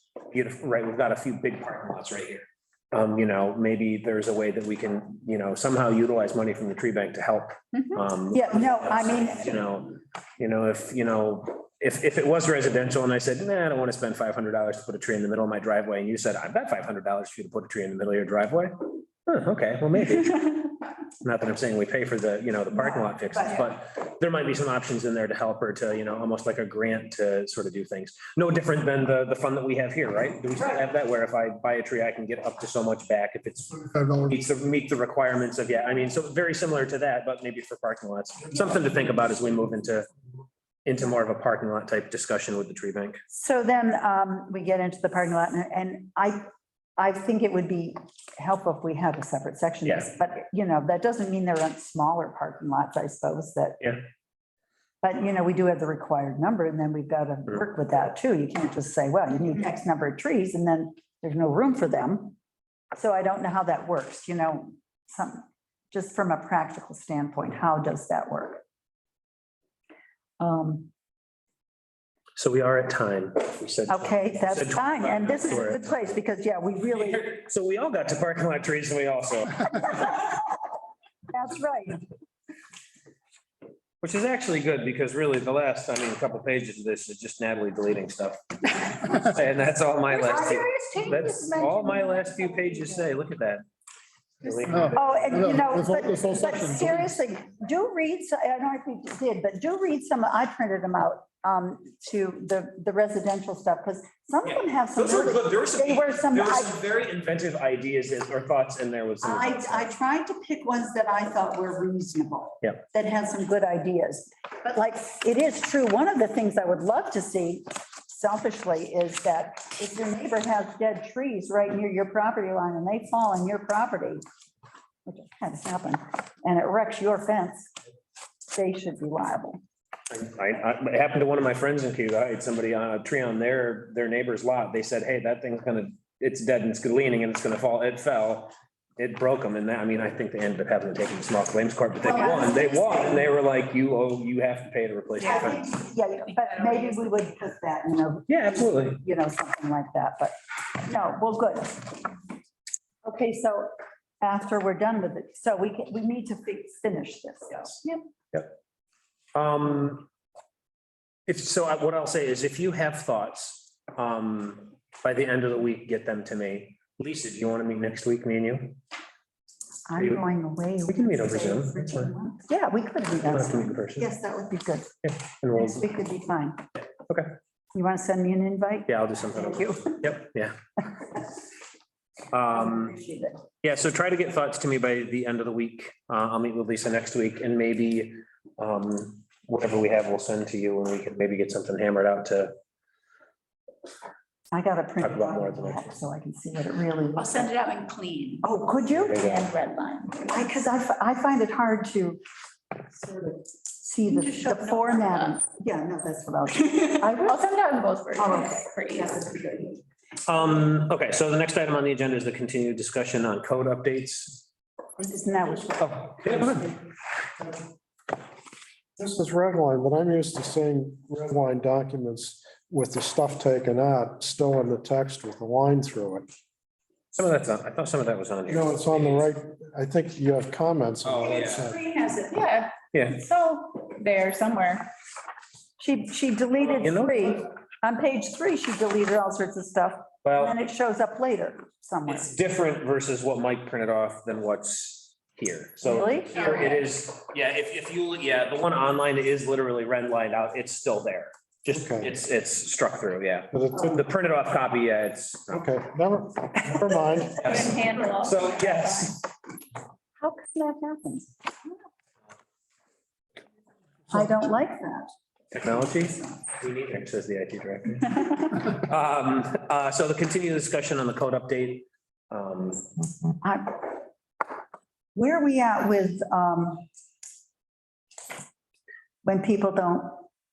beautiful, right, we've got a few big parking lots right here. Um, you know, maybe there's a way that we can, you know, somehow utilize money from the tree bank to help. Mhm. um, Yeah, no, I mean- You know, you know, if, you know, if, if it was residential and I said, nah, I don't want to spend five hundred dollars to put a tree in the middle of my driveway, and you said, I bet five hundred dollars for you to put a tree in the middle of your driveway. Huh, okay, well, maybe, not that I'm saying we pay for the, you know, the parking lot fixes, but there might be some options in there to help or to, you know, almost like a grant to sort of do things. No different than the, the fund that we have here, right? Do we still have that where if I buy a tree, I can get up to so much back if it's Five dollars. meets the, meet the requirements of, yeah, I mean, so very similar to that, but maybe for parking lots. Something to think about as we move into, into more of a parking lot type discussion with the tree bank. So then um, we get into the parking lot and- and I, I think it would be helpful if we had a separate section. Yeah. But, you know, that doesn't mean there aren't smaller parking lots, I suppose, that. Yeah. But, you know, we do have the required number and then we've got to work with that too. You can't just say, well, you need X number of trees and then there's no room for them. So I don't know how that works, you know, some, just from a practical standpoint, how does that work? Um, So we are at time. We said. Okay, Said that's 25 fine, and this is minutes, the we're- place, because, yeah, we really, So we all got to parking lot trees and we also, that's right. which is actually good because really the last, I mean, a couple pages of this is just Natalie deleting stuff. And that's all my last, few- that's all my last few pages say. Look at that. No. Oh, and you know, This whole- but, this whole but section. seriously, do read, so- I don't know if you did, but do read some, I printed them out um, to the, the residential stuff, because some of them have some, Those were really- good. There were some, they were some, there were I, some very inventive ideas and- or thoughts in there with some. of I those. I tried to pick ones that I thought were reasonable. Yep. That had some good ideas. But like, it is true, one of the things I would love to see selfishly is that if your neighbor has dead trees right near your property line and they fall on your property, which has happened, and it wrecks your fence, they should be liable. I, I, it happened to one of my friends in Cuba. I had somebody on a tree on their, their neighbor's lot. They said, hey, that thing's gonna, it's dead and it's leaning and it's gonna fall. It fell. It broke them and that, I mean, I think they ended up having to take them to small claims court, but they Well, won. They won. And they were like, you owe, you have to pay to replace your I fence. think, Yeah, but maybe we would put that, you know, Yeah, absolutely. you know, something like that, but no, well, good. Okay, so after we're done with it, so we, can- we need to fi- finish this. Yep. Um, if, so I- what I'll say is if you have thoughts, um, by the end of the week, get them to me. Lisa, do you want to meet next week, me and you? I'm going away. We can meet over Zoom. That's fine. Yeah, we could do We don't have to meet in that. person. Yes, that would be good. And we'll- Next week would be fine. Okay. You want to send me an invite? Yeah, I'll do something. Thank you. Yep, yeah. Um, Appreciate it. yeah, so try to get thoughts to me by the end of the week. Uh, I'll meet with Lisa next week and maybe um, whatever we have, we'll send to you and we can maybe get something hammered out to, I got to print Talk it about more at out the next so I can see what it really. I'll looks like. send it out in clean Oh, could you? There you go. and red line. I, because I, fi- I find it hard to sort of see the, Just show the no formatting. Yeah, no, that's what I was. I will- I'll send it out in both Oh, versions okay. for you. um, okay, so the next item on the agenda is the continued discussion on code updates. Isn't that what? Oh, yeah, go ahead. This is red line, but I'm used to seeing red line documents with the stuff taken out, still in the text with the line through it. Some of that's on, I thought some of that was on here. No, it's on the right, I think you have comments. Oh, on the right side. Green has it, Oh, yeah. Yeah. So there somewhere. She, she deleted You know- three. On page three, she deleted all sorts of stuff, and Well, then it shows up later somewhere. it's different versus what Mike printed off than what's here. So Really? Here it is, yeah, if, if you, yeah, the one online is literally red lined out, it's still there. Just, Okay. it's, it's struck through, yeah. But it's, The printed off copy, yeah, it's. okay, never, never mind. Yes. Handle. So, yes, How could that happen? I don't like that. technology, we need it, says the IT director. Um, uh, so the continued discussion on the code update. Um, I- Where are we at with, um, when people don't